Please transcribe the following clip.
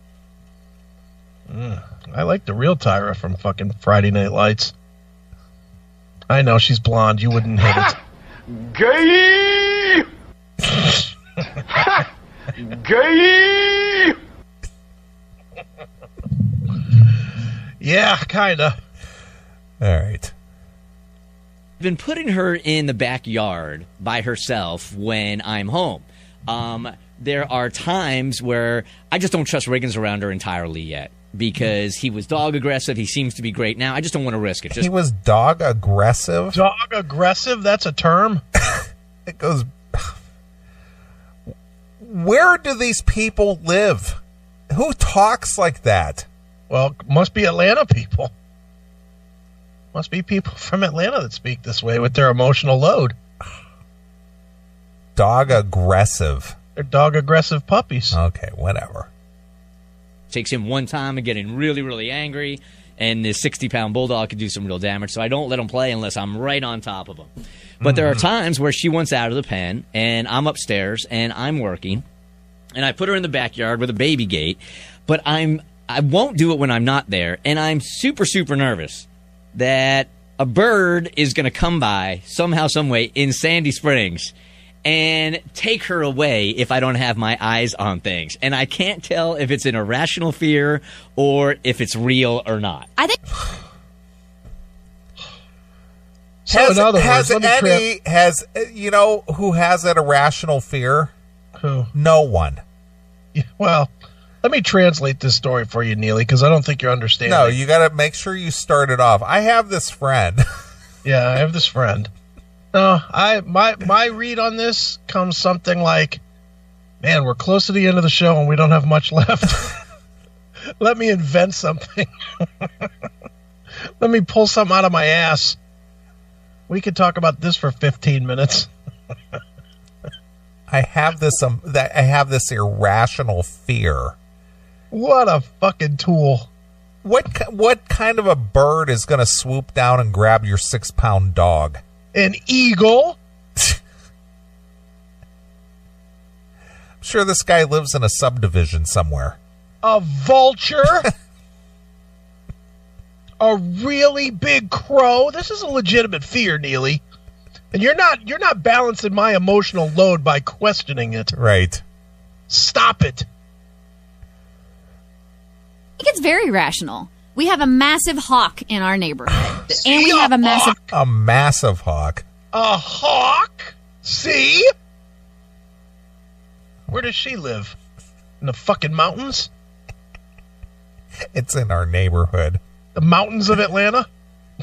Mm, I like the real Tyra from fucking Friday Night Lights. I know she's blonde. You wouldn't hit it. Gay! Gay! Yeah, kinda. All right. been putting her in the backyard by herself when I'm home. Um, there are times where I just don't trust Reagan's around her entirely yet because he was dog aggressive. He seems to be great now. I just don't want to risk it. He Just was dog aggressive. Dog aggressive? That's a term? It goes. Where do these people live? Who talks like that? Well, must be Atlanta people. Must be people from Atlanta that speak this way with their emotional load. Dog aggressive. They're dog aggressive puppies. Okay, whatever. takes him one time of getting really, really angry. And this 60 pound bulldog could do some real damage. So I don't let him play unless I'm right on top of him. But there are times where she wants out of the pen and I'm upstairs and I'm working and I put her in the backyard with a baby gate, but I'm I won't do it when I'm not there, and I'm super super nervous that a bird is going to come by somehow some way in Sandy Springs and take her away if I don't have my eyes on things, and I can't tell if it's an irrational fear or if it's real or not. I think So, has Oh, in other has words, let me any has uh, you know who has that irrational fear? Who? No one. Yeah, Well, let me translate this story for you, Neely, because I don't think you're understanding. No, you got to make sure you start it off. I have this friend. Yeah, I have this friend. No, I my my read on this comes something like, "Man, we're close to the end of the show and we don't have much left. Let me invent something. Let me pull something out of my ass. We could talk about this for 15 minutes." I have this um that I have this irrational fear. What a fucking tool. What ki- what kind of a bird is going to swoop down and grab your six pound dog? An eagle? I'm sure this guy lives in a subdivision somewhere. a vulture, a really big crow. This is a legitimate fear, Neely. And you're not you're not balancing my emotional load by questioning it. Right. Stop it. it's very rational. We have a massive hawk in our neighborhood, and we have a massive A massive hawk. A hawk? See? Where does she live? In the fucking mountains? It's in our neighborhood. The mountains of Atlanta?